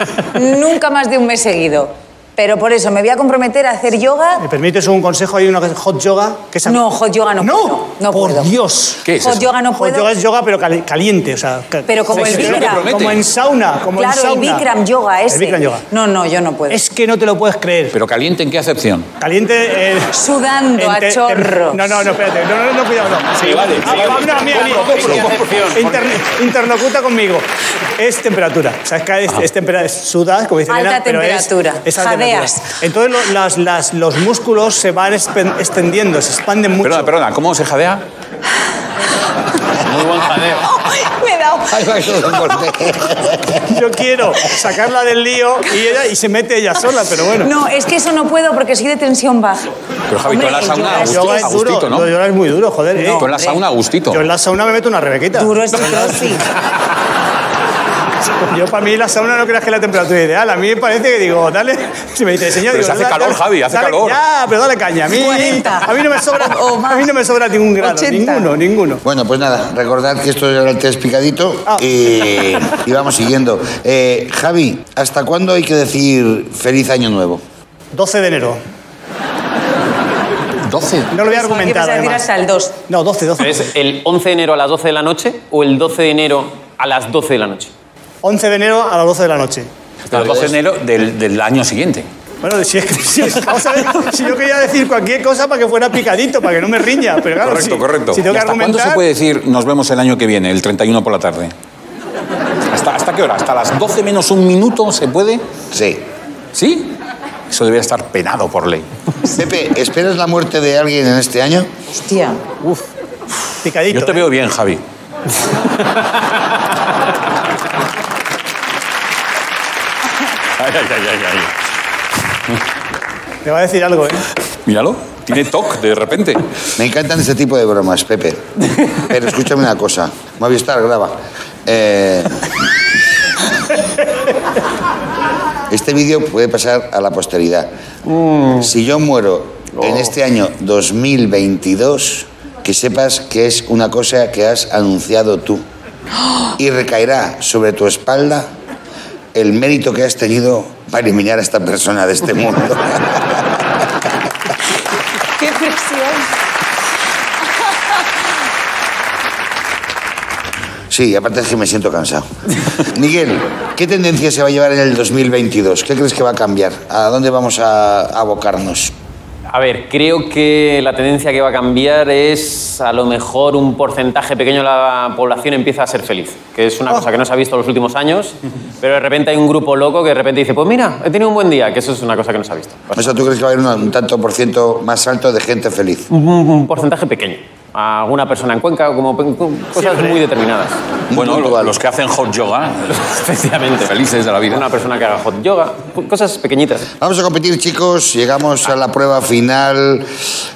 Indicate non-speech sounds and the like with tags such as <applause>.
Nunca más de un mes seguido. Pero por eso me voy a comprometer a hacer yoga. ¿Me permites un consejo? Hay una que es hot yoga. Que es- No, hot yoga no, no. puedo. No por puedo. Dios. ¿Qué es hot eso? yoga no Hot puedo. yoga es yoga, pero cali- caliente. O sea, ca- Pero como Sí, el sí, sí. Bikram. Como en sauna. Como en Claro, el sauna. Bikram yoga ese. El Bikram yoga. No, no, yo no puedo. Es que no te lo puedes creer. ¿Pero caliente en qué acepción? Caliente. eh, <laughs> Sudando en a te- te- chorro. No, <laughs> no, no, espérate. No, no, no, cuidado, no. Sí, vale, sí, Ah, vale. no, mira, mira. Compro, compro, Inter- compro. inter- interlocuta conmigo. Es temperatura. O sea, es que es, Ah. es temperatura. Sudas, como dice Alta Elena, pero es- temperatura. es alta Jadeas. temperatura. Entonces lo- las, las, los músculos se van expen- extendiendo, se expanden mucho. Perdona, perdona, ¿cómo se jadea? Muy buen jadeo. Me he dado. Ay, va, que lo corté. <laughs> Yo quiero sacarla del lío y, ella, y se mete ella sola, pero bueno. No, es que eso no puedo porque soy de tensión baja. Pero Javi, Hombre, tú en la el yoga sauna a es gusto, Yoga a es gustito, duro. ¿no? Lo yoga es muy duro, joder. eh. Tú en la sauna a gustito. Yo en la sauna me meto una rebequita. Duro es el crossfit. Yo para mí la sauna no creas que es la temperatura ideal. A mí me parece que digo, dale. Si me dice, señor, Pero digo, se hace dale, calor, dale, Javi, hace dale- calor. Ya, pero dale caña. A mí, 40. a mí no me sobra, O más. a mí no me sobra ningún grado, 80. ninguno, ninguno. Bueno, pues nada, recordad que esto era el test picadito y, y vamos siguiendo. Eh, Javi, ¿hasta cuándo hay que decir feliz año nuevo? 12 de enero. 12. No Pensaba lo voy a que ibas argumentar a decir además. hasta el 2. No, 12, 12. Pero ¿Es el 11 de enero a las 12 de la noche o el 12 de enero a las 12 de la noche? 11 de enero a las 12 de la noche. El 12 de enero del, del año siguiente. Bueno, si es que si es- vamos a ver, si yo quería decir cualquier cosa para que fuera picadito, para que no me riña, pero claro, correcto, si, correcto. si tengo ¿Y que ¿Hasta cuándo argumentar, se puede decir nos vemos el año que viene, el 31 por la tarde? ¿Hasta, hasta qué hora? ¿Hasta las 12 menos un minuto se puede? Sí. ¿Sí? Eso debería estar penado por ley. Pepe, ¿esperas la muerte de alguien en este año? Hostia. picadito. Yo te veo bien, <laughs> Javi. Ay, ay, ay, ay, ay. Te va a decir algo, ¿eh? Míralo, tiene toque de repente. Me encantan este tipo de bromas, Pepe. Pero escúchame una cosa. Movistar, graba. Eh, este vídeo puede pasar a la posteridad. Si yo muero en este año 2022, que sepas que es una cosa que has anunciado tú. Y recaerá sobre tu espalda el mérito que has tenido para eliminar a esta persona de este mundo. ¡Qué presión! Sí, aparte es que me siento cansado. <laughs> Miguel, ¿qué tendencia se va a llevar en el 2022? ¿Qué crees que va a cambiar? ¿A dónde vamos a abocarnos? A ver, creo que la tendencia que va a cambiar es a lo mejor un porcentaje pequeño de la población empieza a ser feliz, que es Ah. una cosa que no se ha visto en los últimos años, pero de repente hay un grupo loco que de repente dice, pues mira, he tenido un buen día, que eso es una cosa que no se ha visto. O sea, ¿tú crees que va a haber un, un tanto por ciento más alto de gente feliz? Un, un porcentaje pequeño. A alguna persona en Cuenca, como pe- cosas muy determinadas. Bueno, punto lo- alto. los que hacen hot yoga, <laughs> Efectivamente. felices de la vida. Una persona que haga hot yoga, cosas pequeñitas. Vamos a competir, chicos. Llegamos a la prueba final.